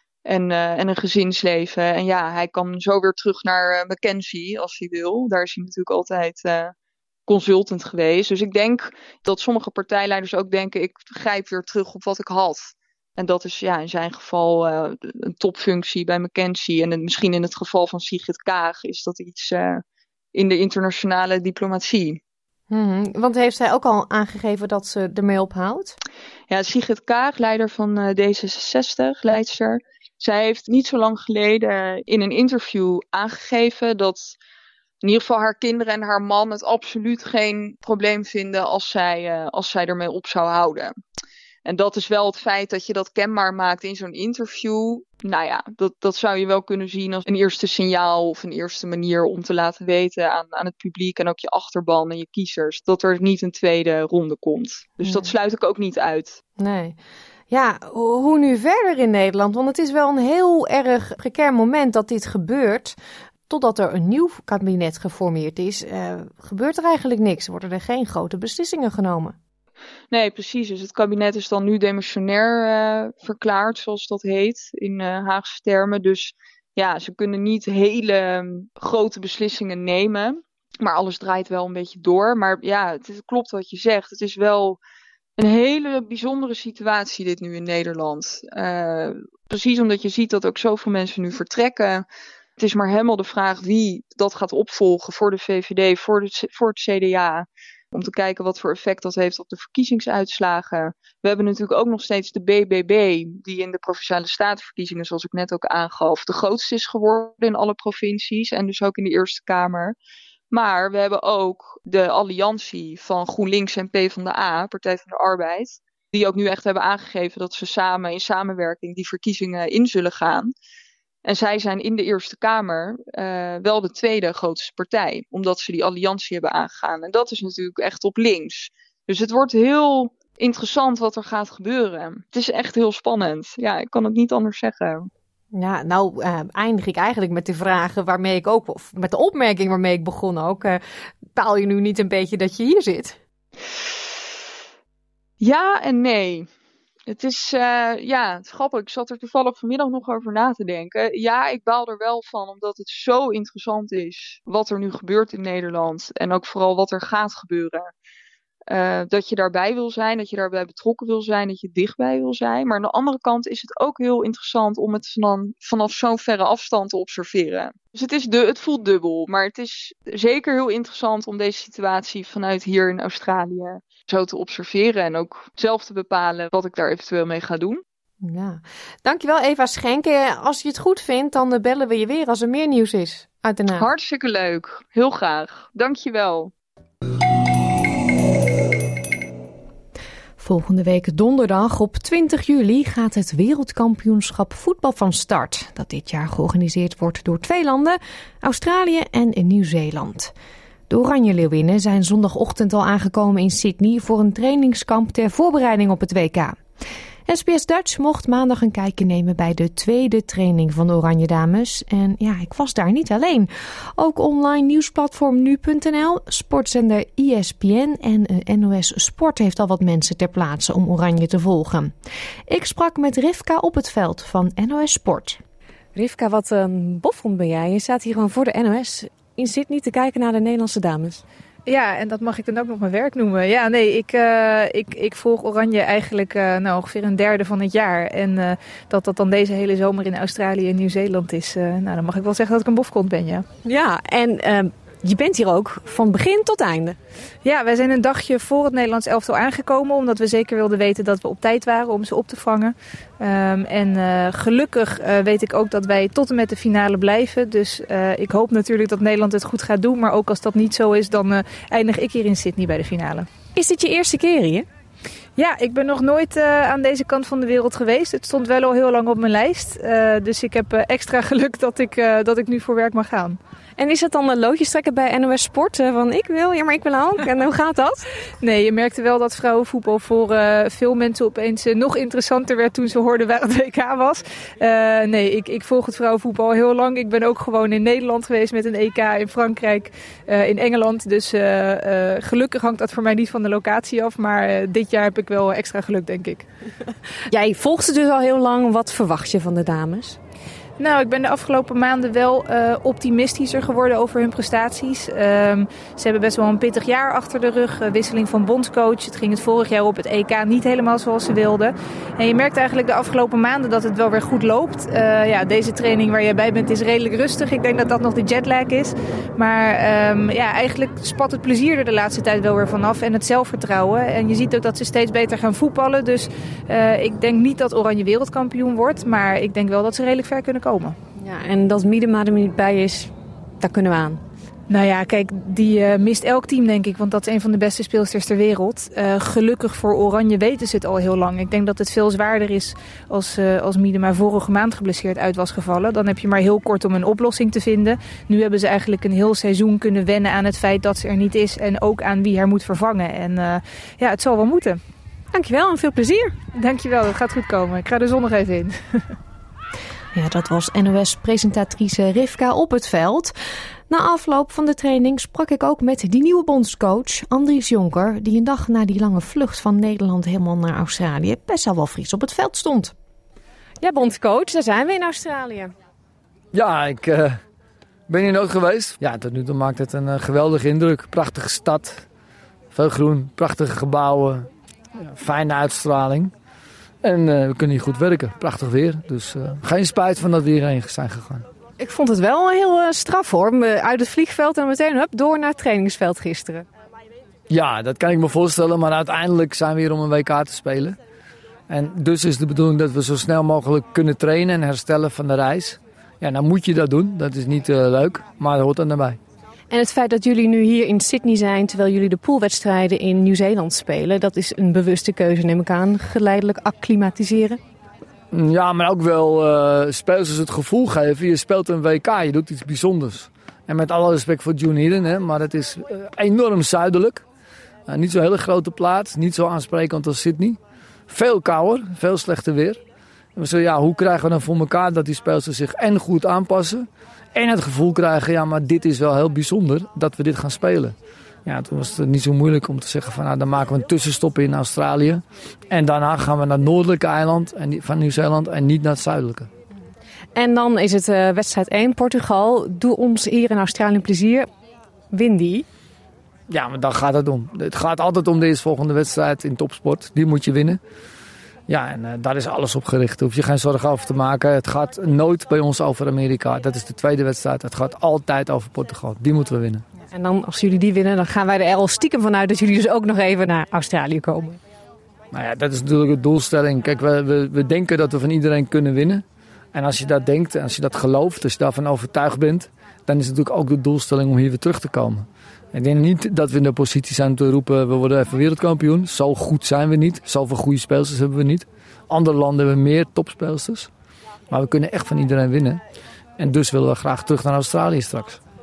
En, uh, en een gezinsleven. En ja, hij kan zo weer terug naar uh, Mackenzie als hij wil. Daar is hij natuurlijk altijd uh, consultant geweest. Dus ik denk dat sommige partijleiders ook denken: ik grijp weer terug op wat ik had. En dat is ja, in zijn geval een topfunctie bij Mackenzie. En misschien in het geval van Sigrid Kaag is dat iets in de internationale diplomatie. Hmm, want heeft zij ook al aangegeven dat ze ermee ophoudt? Ja, Sigrid Kaag, leider van uh, D66, leidster. Zij heeft niet zo lang geleden in een interview aangegeven dat in ieder geval haar kinderen en haar man het absoluut geen probleem vinden als zij, uh, als zij ermee op zou houden. En dat is wel het feit dat je dat kenbaar maakt in zo'n interview. Nou ja, dat, dat zou je wel kunnen zien als een eerste signaal of een eerste manier om te laten weten aan, aan het publiek en ook je achterban en je kiezers dat er niet een tweede ronde komt. Dus dat sluit ik ook niet uit. Nee. Ja, hoe nu verder in Nederland? Want het is wel een heel erg precair moment dat dit gebeurt. Totdat er een nieuw kabinet geformeerd is, uh, gebeurt er eigenlijk niks. Worden er geen grote beslissingen genomen. Nee, precies. Dus het kabinet is dan nu demissionair uh, verklaard, zoals dat heet in uh, Haagse termen. Dus ja, ze kunnen niet hele um, grote beslissingen nemen. Maar alles draait wel een beetje door. Maar ja, het, klopt wat je zegt. Het is wel een hele bijzondere situatie dit nu in Nederland. Uh, precies omdat je ziet dat ook zoveel mensen nu vertrekken. Het is maar helemaal de vraag wie dat gaat opvolgen voor de VVD, voor, voor het CDA. Om te kijken wat voor effect dat heeft op de verkiezingsuitslagen. We hebben natuurlijk ook nog steeds de BBB, die in de provinciale statenverkiezingen, zoals ik net ook aangaf, de grootste is geworden in alle provincies en dus ook in de Eerste Kamer. Maar we hebben ook de alliantie van GroenLinks en PvdA, Partij van de Arbeid. Die ook nu echt hebben aangegeven dat ze samen in samenwerking die verkiezingen in zullen gaan. En zij zijn in de Eerste Kamer uh, wel de tweede grootste partij, omdat ze die alliantie hebben aangegaan. En dat is natuurlijk echt op links. Dus het wordt heel interessant wat er gaat gebeuren. Het is echt heel spannend. Ja, ik kan het niet anders zeggen. Ja, nou uh, eindig ik eigenlijk met de vragen waarmee ik ook, of met de opmerking waarmee ik begon ook. Uh, paal je nu niet een beetje dat je hier zit? Ja en nee. Het is, uh, ja, grappig. Ik zat er toevallig vanmiddag nog over na te denken. Ja, ik baal er wel van, omdat het zo interessant is wat er nu gebeurt in Nederland. En ook vooral wat er gaat gebeuren. Uh, dat je daarbij wil zijn, dat je daarbij betrokken wil zijn, dat je dichtbij wil zijn. Maar aan de andere kant is het ook heel interessant om het van, vanaf zo'n verre afstand te observeren. Dus het, is de, het voelt dubbel, maar het is zeker heel interessant om deze situatie vanuit hier in Australië zo te observeren. En ook zelf te bepalen wat ik daar eventueel mee ga doen. Ja, dankjewel Eva Schenken. Als je het goed vindt, dan bellen we je weer als er meer nieuws is uit de naam. Hartstikke leuk, heel graag. Dankjewel. Volgende week donderdag op 20 juli gaat het wereldkampioenschap voetbal van start. Dat dit jaar georganiseerd wordt door twee landen, Australië en Nieuw-Zeeland. De Oranje Leeuwinnen zijn zondagochtend al aangekomen in Sydney voor een trainingskamp ter voorbereiding op het WK. SBS Dutch mocht maandag een kijkje nemen bij de tweede training van de Oranje Dames. En ja, ik was daar niet alleen. Ook online nieuwsplatform nu.nl, sportzender ESPN en eh, NOS Sport heeft al wat mensen ter plaatse om Oranje te volgen. Ik sprak met Rivka op het veld van NOS Sport. Rivka, wat een boffond ben jij. Je staat hier gewoon voor de NOS in Sydney te kijken naar de Nederlandse dames. Ja, en dat mag ik dan ook nog mijn werk noemen. Ja, nee, ik, uh, ik, ik volg Oranje eigenlijk uh, nou, ongeveer een derde van het jaar. En uh, dat dat dan deze hele zomer in Australië en Nieuw-Zeeland is, nou, dan mag ik wel zeggen dat ik een bofkont ben, ja. Ja, en ehm, je bent hier ook van begin tot einde. Ja, wij zijn een dagje voor het Nederlands elftal aangekomen. Omdat we zeker wilden weten dat we op tijd waren om ze op te vangen. Um, en uh, gelukkig uh, weet ik ook dat wij tot en met de finale blijven. Dus uh, ik hoop natuurlijk dat Nederland het goed gaat doen. Maar ook als dat niet zo is, dan eindig ik hier in Sydney bij de finale. Is dit je eerste keer hier? Ja, ik ben nog nooit uh, aan deze kant van de wereld geweest. Het stond wel al heel lang op mijn lijst. Uh, dus ik heb uh, extra geluk dat ik, dat ik nu voor werk mag gaan. En is het dan een loodjes trekken bij NOS Sport? Van ik wil, ja maar ik wil ook. En hoe gaat dat? Nee, je merkte wel dat vrouwenvoetbal voor uh, veel mensen opeens uh, nog interessanter werd toen ze hoorden waar het WK was. Uh, nee, ik, ik volg het vrouwenvoetbal heel lang. Ik ben ook gewoon in Nederland geweest met een EK, in Frankrijk, in Engeland. Dus gelukkig hangt dat voor mij niet van de locatie af. Maar dit jaar heb ik wel extra geluk, denk ik. Jij volgt ze dus al heel lang. Wat verwacht je van de dames? Nou, ik ben de afgelopen maanden wel uh, optimistischer geworden over hun prestaties. Um, ze hebben best wel een pittig jaar achter de rug. Uh, wisseling van bondscoach. Het ging het vorig jaar op het EK niet helemaal zoals ze wilden. En je merkt eigenlijk de afgelopen maanden dat het wel weer goed loopt. Uh, ja, deze training waar je bij bent is redelijk rustig. Ik denk dat dat nog de jetlag is. Maar um, ja, eigenlijk spat het plezier er de laatste tijd wel weer vanaf. En het zelfvertrouwen. En je ziet ook dat ze steeds beter gaan voetballen. Dus ik denk niet dat Oranje wereldkampioen wordt. Maar ik denk wel dat ze redelijk ver kunnen komen. Ja, en dat Miedema er niet bij is, daar kunnen we aan. Nou ja, kijk, die uh, mist elk team, denk ik. Want dat is een van de beste speelsters ter wereld. Uh, gelukkig voor Oranje weten ze het al heel lang. Ik denk dat het veel zwaarder is als, uh, als Miedema vorige maand geblesseerd uit was gevallen. Dan heb je maar heel kort om een oplossing te vinden. Nu hebben ze eigenlijk een heel seizoen kunnen wennen aan het feit dat ze er niet is. En ook aan wie haar moet vervangen. En ja, het zal wel moeten. Dankjewel en veel plezier. Dankjewel, dat gaat goed komen. Ik ga er zonnig even in. Ja, dat was NOS-presentatrice Rivka op het veld. Na afloop van de training sprak ik ook met die nieuwe bondscoach, Andries Jonker, die een dag na die lange vlucht van Nederland helemaal naar Australië best wel fris op het veld stond. Ja, bondscoach, daar zijn we in Australië. Ja, ik uh, ben hier nooit geweest. Ja, tot nu toe maakt het een uh, geweldige indruk. Prachtige stad, veel groen, prachtige gebouwen, ja, fijne uitstraling. En uh, we kunnen hier goed werken. Prachtig weer. Dus uh, geen spijt van dat we hierheen zijn gegaan. Ik vond het wel heel uh, straf hoor. Uit het vliegveld en meteen hup, door naar het trainingsveld gisteren. Ja, dat kan ik me voorstellen. Maar uiteindelijk zijn we hier om een WK te spelen. En dus is de bedoeling dat we zo snel mogelijk kunnen trainen en herstellen van de reis. Ja, dan moet je dat doen. Dat is niet leuk, maar dat hoort dan erbij. En het feit dat jullie nu hier in Sydney zijn terwijl jullie de poolwedstrijden in Nieuw-Zeeland spelen, dat is een bewuste keuze, neem ik aan. Geleidelijk acclimatiseren. Ja, maar ook wel uh, spelers het gevoel geven. Je speelt een WK, je doet iets bijzonders. En met alle respect voor June Hidden, hè, maar het is uh, enorm zuidelijk. Uh, niet zo'n hele grote plaats, niet zo aansprekend als Sydney. Veel kouder, veel slechter weer. En ja, hoe krijgen we dan voor elkaar dat die spelers zich en goed aanpassen... en het gevoel krijgen, ja, maar dit is wel heel bijzonder dat we dit gaan spelen. Ja, toen was het niet zo moeilijk om te zeggen van nou, dan maken we een tussenstop in Australië. En daarna gaan we naar het noordelijke eiland van Nieuw-Zeeland en niet naar het zuidelijke. En dan is het uh, wedstrijd 1, Portugal. Doe ons hier in Australië plezier. Win die. Ja, maar daar gaat het om. Het gaat altijd om deze volgende wedstrijd in topsport. Die moet je winnen. Ja, en uh, daar is alles op gericht. Daar hoef je geen zorgen over te maken. Het gaat nooit bij ons over Amerika. Dat is de tweede wedstrijd. Het gaat altijd over Portugal. Die moeten we winnen. En dan, als jullie die winnen, dan gaan wij er al stiekem vanuit dat jullie dus ook nog even naar Australië komen. Nou ja, dat is natuurlijk de doelstelling. Kijk, we, we, we denken dat we van iedereen kunnen winnen. En als je dat denkt, en als je dat gelooft, als je daarvan overtuigd bent, dan is het natuurlijk ook de doelstelling om hier weer terug te komen. Ik denk niet dat we in de positie zijn te roepen, we worden even wereldkampioen. Zo goed zijn we niet. Zoveel goede speelsters hebben we niet. Andere landen hebben meer topspeelsters. Maar we kunnen echt van iedereen winnen. En dus willen we graag terug naar Australië straks.